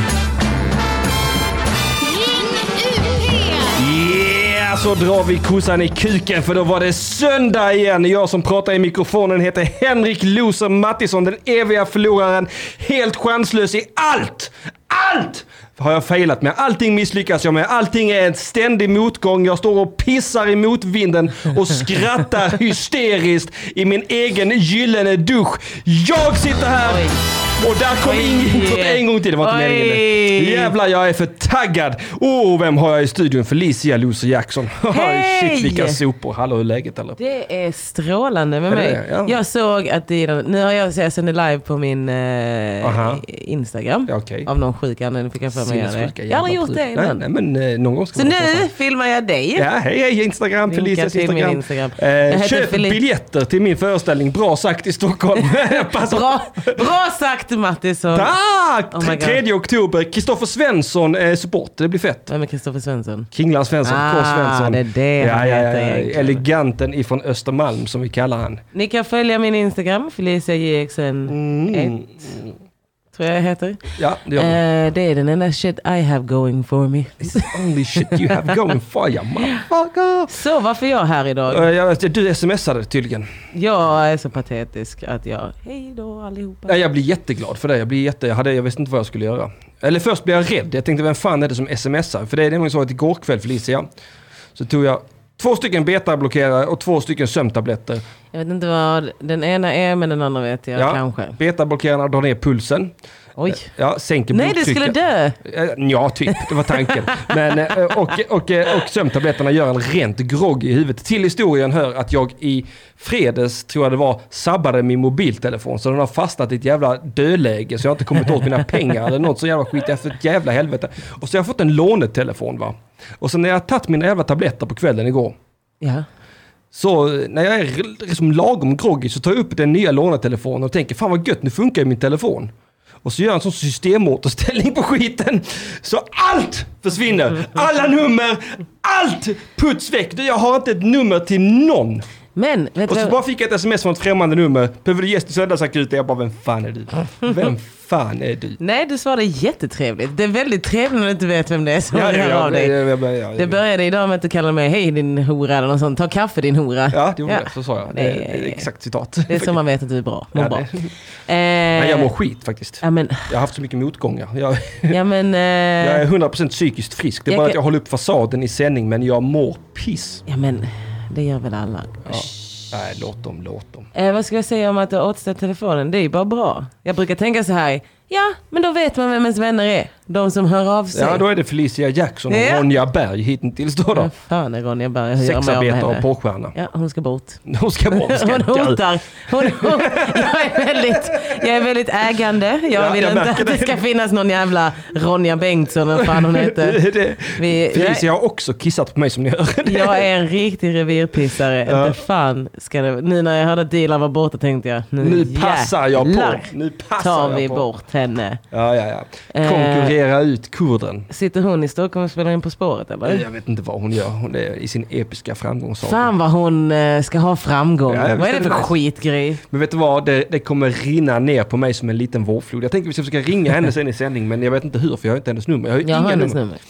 Yeah, så drar vi kossan i kuken för då var det söndag igen. Jag som pratar i mikrofonen heter Henrik Loser Mattisson, den eviga förloraren. Helt chanslös i allt! Allt! Har jag failat med. Allting misslyckas jag med. Allting är en ständig motgång. Jag står och pissar i motvinden och skrattar hysteriskt i min egen gyllene dusch. Jag sitter här och där kom Oj. inget en gång till. Det var inte Oj. meningen. det. Jävlar, jag är för taggad. Åh, vem har jag i studion? Felicia Loser Jackson. Hej! Shit, vilka sopor. Hallå, hur är läget eller? Det är strålande med Är det mig. det? Ja. Jag såg att det är, nu har jag, så jag sänder live på min eh, Aha. Instagram. Ja, okej. Av någon sjuk anledning fick jag för mig att göra Sinnessjuka det. Jag har aldrig jävla pryl. gjort det Nej, innan. nej, men eh, någon gång ska Så man nu filmar jag dig. Ja, hej hej Instagram, Vinkar Felicias till min Instagram. Instagram. Jag Eh, heter köp Felic- biljetter till min föreställning Bra sagt i Stockholm. Passa Bra, bra sagt Mattisson. alltså. Tack! Oh my God. 3 oktober, Kristoffer Svensson eh, support, det blir fett. Vem är Kristoffer Svensson? Kringlan Svensson, Ah, Alltså, K. Svensson. det är det ja, han ja, ja, heter ja. egentligen. Eleganten ifrån Östermalm som vi kallar han. Ni kan följa min Instagram, Felicia Eriksson Mm. 1. Tror jag jag heter. Ja, det gör vi. Eh, det är den enda shit I have going for me. It's only shit you have going for you motherfucker. Så varför är jag här idag? Eh, jag- Du smsade tydligen. Jag är så patetisk att jag, hej då allihopa. Ja, jag blir jätteglad för det. Jag, blir jätte, jag, hade, jag visste inte vad jag skulle göra. Eller först blev jag rädd. Jag tänkte, vem fan är det som smsar? För det är nämligen så att igår kväll, Felicia, så tog jag två stycken betablockerare och två stycken sömntabletter. Jag vet inte vad den ena är men den andra vet jag Ja. kanske. Betablockerarna drar ner pulsen. Oj. Ja, sänker Nej du skulle blodtrycket. dö. Eh, Ja, typ. Det var tanken. Men, eh, och, och, eh, och sömntabletterna gör en rent grogg i huvudet. Till historien hör att jag i fredags, tror jag det var, sabbade min mobiltelefon. Så den har fastnat i ett jävla dödläge. Så jag har inte kommit åt mina pengar eller något så jävla skit. Jag är för ett jävla helvete. Och så har jag fått en lånetelefon va. Och sen när jag har tagit mina jävla tabletter på kvällen igår. Ja. Så när jag är r- liksom lagom groggy så tar jag upp den nya lånatelefonen och tänker fan vad gött, nu funkar ju min telefon. Och så gör jag en sån systemåterställning på skiten. Så allt försvinner! Alla nummer, allt puts väck! Du, Jag har inte ett nummer till någon. Men vet Och du så bara fick jag ett sms från ett främmande nummer. Behöver du gäst i söndagsakuten? Jag bara, vem fan är du? Vem fan är du? Nej du svarade jättetrevligt. Det är väldigt trevligt när du inte vet vem det är som hör av dig. ja, ja, ja. Det började idag med att du kallade mig hej din hora eller något sånt. Ta kaffe din hora. Ja, det gjorde Ja. det. Så sa jag. Det Nej, är nej, nej. exakt citat. Det är så man vet att du är bra. Mår Ja, bra. det- Eh, Nej, jag mår skit faktiskt. ja, men, Jag har haft så mycket motgångar. Jag, ja, men, Jag är eh, 100% psykiskt frisk. Det är Jag bara kan- att jag håller upp fasaden i sändning men jag mår piss. ja men det gör väl alla. Ja. Nej, låt dem, låt dem. Eh, vad ska jag säga om att du har återställt telefonen? Det är ju bara bra. Jag brukar tänka så här. Ja, men då vet man vem ens vänner är. De som hör av sig. Ja, då är det Felicia Jackson och Ja. Ronja Berg hittills då. Vad då. fan är Ronja Berg? Hur gör man av med Sexarbetare och henne? porrstjärna. Ja, hon ska bort. Hon ska bort, ska Hon dö. hotar. Hon, hon, jag, är väldigt, jag är väldigt ägande. Jag Ja, vill jag inte märker att det det. ska finnas någon jävla Ronja Bengtsson, vad fan hon heter. Det- Vi, nej, Felicia har också kissat på mig som ni hör. jag är en riktig revirpissare. Inte fan ska det, nu när jag hörde att Dilan var borta tänkte jag, nu, Nu passar jag på. jävlar Nu passar tar jag vi på. bort henne. Ja, ja, ja. Konkurrera ut kurden. Eh, Sitter hon i Stockholm och spelar in På spåret eller? Jag vet inte vad hon gör. Hon är i sin episka framgångssaga. Fan vad hon eh, ska ha framgång. Ja, jag vad är det förstår för det. skitgrej? Men vet du vad? Det, det kommer rinna ner på mig som en liten vårflod. Jag tänker vi ska försöka ringa henne sen i sändning, men jag vet inte hur för jag har inte hennes nummer. Jag har ju Jag har inga hennes nummer. nummer.